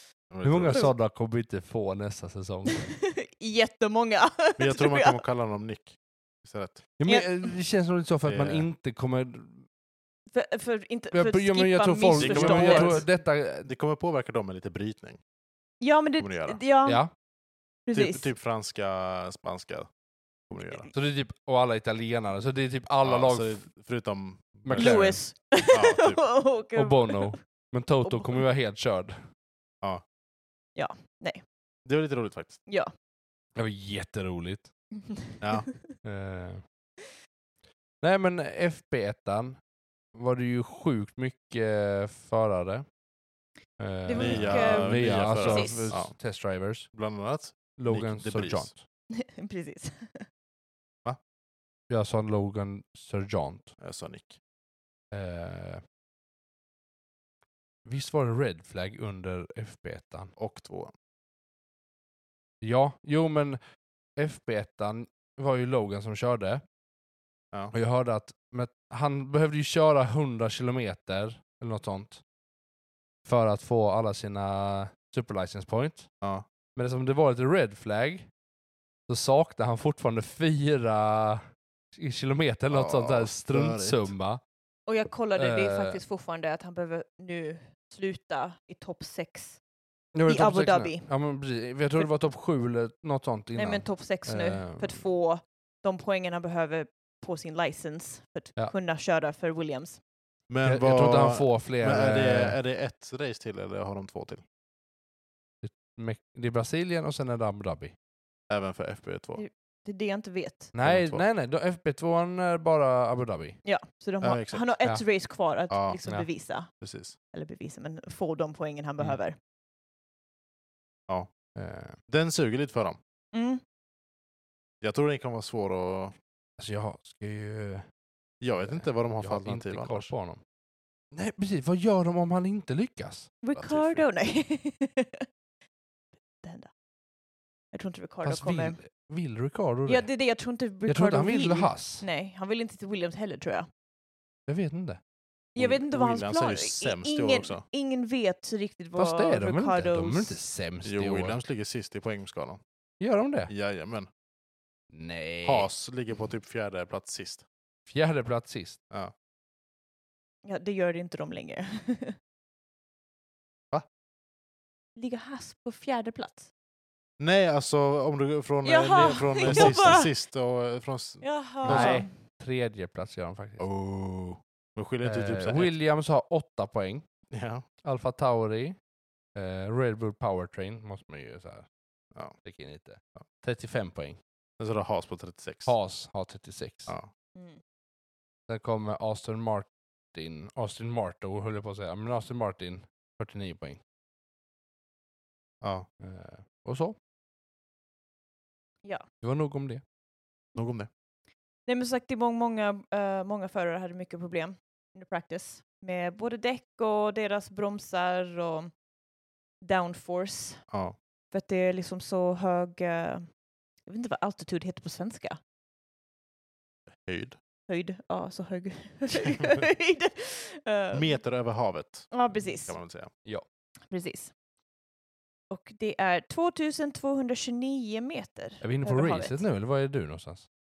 Hur många sådana kommer vi inte få nästa säsong? Jättemånga. Men jag tror man kommer kalla honom Nick istället. Ja, men, eh, det känns nog lite så för att man Det- inte kommer... För, för, inte, för Jag, att skippa ja, men jag tror folk... Det Ja, kommer men vara- jag missförståndet. tror detta... Det kommer påverka dem med lite brytning. Typ- Ja, men det, kommer det göra. ja, Ja. precis. Typ, typ franska, spanska. Kommer det göra. Så det är typ, och alla italienare, så det är typ alla Ja, lag så det- Förutom... McLaren. Lewis. Ja, typ. och, typ- och Bono. Men Toto Och- kommer ju vara helt körd. Det var lite roligt faktiskt. Ja. Det var jätteroligt. Ja. Eh. Nej men FB1 var det ju sjukt mycket förare. Eh, Det var mycket- Nya- nya nya alltså, förare. Precis. Ja. testdrivers. Bland annat. Logan Nick de Sir Vries. John. precis. Jag sa Logan Sir John. Jag sa Nick. Eh, visst var det red flag under FB1? Och två. Ja, jo men FB1 var ju Logan som körde Ja. och jag hörde att men han behövde ju köra 100 kilometer eller något sånt för att få alla sina super license point. Ja. Men eftersom det var ett red flag så saknade han fortfarande fyra i kilometer eller något Ja, sånt där störigt. struntsumma. Och jag kollade, det är Eh. faktiskt fortfarande att han behöver nu sluta i topp 6. Nu var det I topp Abu sex nu. Dhabi. Ja, men precis. Jag tror det var topp sju eller något sånt innan. Nej, men topp 6 nu. Eh. För att få de poängen han behöver på sin license för att Ja. kunna köra för Williams. Men jag, jag vad- tror inte han får Men fler. är, det, eh, är det ett race till eller har de två till? Mex- det är Brasilien och sen är det Abu Dhabi. Även för FB2? Det är det jag inte vet. Nej, två. nej, nej. då- FB2 är bara Abu Dhabi. Ja, så de Ja, har, exakt. han har ett race kvar att Ja, liksom ja. bevisa. Precis. Eller bevisa, men få de poängen han Mm. behöver. Eh, Den suger lite för dem. Mm. Jag tror den kan vara svår att... alltså jag ska ju... Jag vet inte vad de har Jag för har inte alternativ koll annars. på honom. Nej, precis. Vad gör de om han inte lyckas? Ricardo, nej. det händer. Jag tror inte Ricardo Fast kommer. vill, vill Ricardo det? Ja, det är det. Jag tror inte Ricardo jag tror inte han vill, vill. Haas. Nej, han vill inte till Williams heller tror jag. Jag vet inte. Will- Jag vet inte vad hans Williams är plan ju sämst i år ingen, också. ingen vet så riktigt vad Fast det är de väl inte? De är Ricardos... väl inte sämst Jo, i år? Williams ligger sist i poängskalan. Gör de det? Jajamän. Nej. Haas ligger på typ fjärde plats sist. Fjärde plats sist. Ja. Ja, det gör inte de längre. Va? Ligger Haas på fjärde plats? Nej, alltså om du från, eh, Jaha, ner- från eh, jag sist, bara- sist och eh, från... s- Jaha. Nej. Tredje plats gör de faktiskt. Oh. Men skiljer inte typ så här Eh, ett- Williams har åtta poäng. Ja. Alfa Tauri, eh, Red Bull Powertrain måste man ju så här Ja. sticka in lite. 35 poäng. Men så har du Haas på 36. Haas har 36. Ja. Mm. Sen kommer Aston Martin, Aston Martin höll jag på att säga, men Aston Martin 49 poäng. ja. Eh, och så. Ja. Det var nog om det. Nog om det. Nej men som sagt, det är många, många, eh, många förare hade mycket problem under practice med både däck och deras bromsar och downforce. Ja. För att det är liksom så hög, eh, jag vet inte vad altitud heter på svenska. Höjd. Höjd, ja så hög höjd. Eh, Meter över havet. ja precis, Kan man väl säga. precis. Och det är 2229 meter. Är vi inne på över racet havet. nu eller var är du någonstans?